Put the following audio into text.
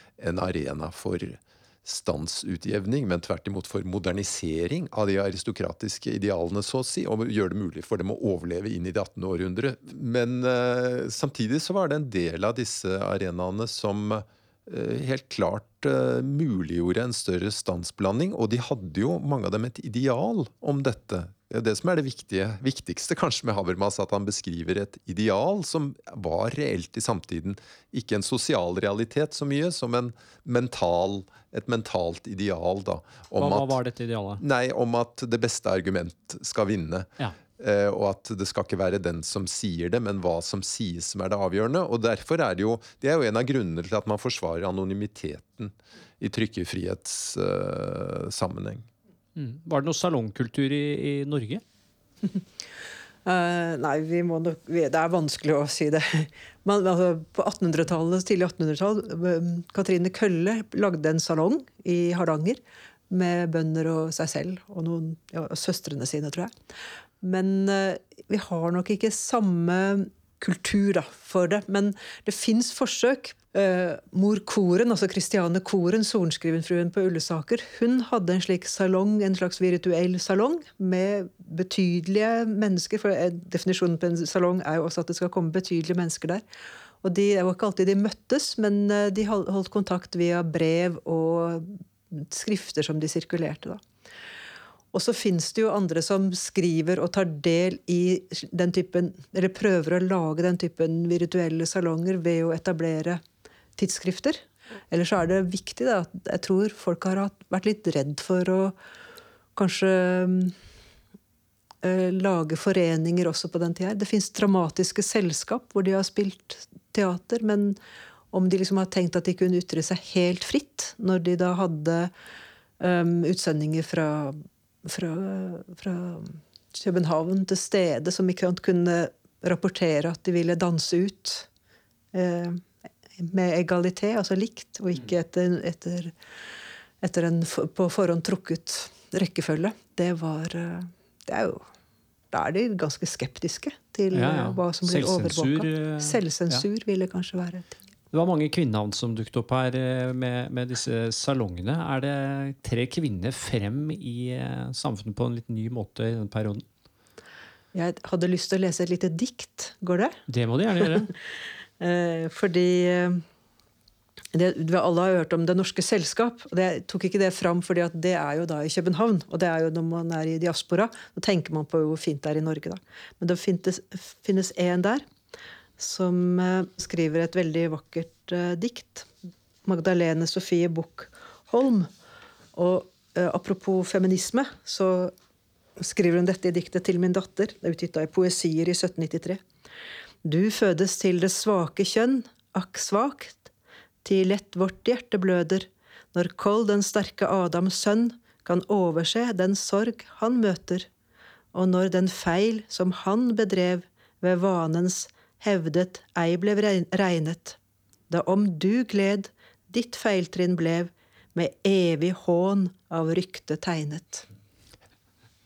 en arena for standsutjevning, men tvert imot for modernisering av de aristokratiske idealene, så å si, og gjøre det mulig for dem å overleve inn i det 18. århundre. Men uh, samtidig så var det en del av disse arenaene som uh, helt klart uh, muliggjorde en større standsblanding, og de hadde jo, mange av dem, et ideal om dette. Det er det som er det viktige, viktigste kanskje med Habermas, at han beskriver et ideal som var reelt i samtiden. Ikke en sosial realitet så mye som en mental, et mentalt ideal. Da, hva, hva, var dette idealet? Nei, Om at det beste argument skal vinne. Ja. Eh, og at det skal ikke være den som sier det, men hva som sies som er det avgjørende. Og derfor er Det jo, det er jo en av grunnene til at man forsvarer anonymiteten i trykkefrihetssammenheng. Mm. Var det noe salongkultur i, i Norge? uh, nei, vi må nok, det er vanskelig å si det. Man, altså, på 1800-tallet, tidlig 1800-tall um, Katrine Kølle lagde en salong i Hardanger med bønder og seg selv og noen, ja, søstrene sine, tror jeg. Men uh, vi har nok ikke samme kultur da, for det. Men det fins forsøk Uh, mor Koren, altså Christiane Koren, sorenskrivenfruen på Ullesaker, hun hadde en slik salong, en slags virtuell salong med betydelige mennesker. For definisjonen på en salong er jo også at det skal komme betydelige mennesker der. Og de, Det var ikke alltid de møttes, men de holdt kontakt via brev og skrifter som de sirkulerte. da. Og så fins det jo andre som skriver og tar del i den typen Eller prøver å lage den typen virtuelle salonger ved å etablere tidsskrifter. Eller så er det viktig da, at jeg tror folk har vært litt redd for å kanskje uh, lage foreninger også på den tida. Det fins dramatiske selskap hvor de har spilt teater, men om de liksom har tenkt at de kunne ytre seg helt fritt når de da hadde um, utsendinger fra fra, fra København til stede som ikke kunne rapportere at de ville danse ut eh, med egalité, altså likt, og ikke etter, etter, etter en på forhånd trukket rekkefølge. Det var eh, Det er jo Da er de ganske skeptiske til ja, ja. hva som blir overvåka. Eh, Selvsensur ja. ville kanskje være et det var mange kvinnenavn som dukket opp her eh, med, med, disse salongene. Er det tre kvinner frem i eh, samfunnet på en litt ny måte i den perioden? Jeg hadde lyst til å lese et lite dikt. Går det? Det må du gjerne gjøre. Eh, fordi det, alle har hørt om Det Norske Selskap. og Jeg tok ikke det fram, fordi det er jo da i København. Og det er jo når man er i diaspora. Da tenker man på hvor fint det er i Norge. da. Men det finnes én der som eh, skriver et veldig vakkert uh, dikt. Magdalene Sofie Buch-Holm. Og uh, apropos feminisme, så skriver hun dette i diktet til min datter. Det er utgitt av Poesier i 1793. Du fødes til det svake kjønn, akk svakt, til lett vårt hjerte bløder, når Kold den sterke Adams sønn kan overse den sorg han møter, og når den feil som han bedrev ved vanens hevdet ei ble regnet, da om du gled, ditt feiltrinn blev, med evig hån av rykte tegnet.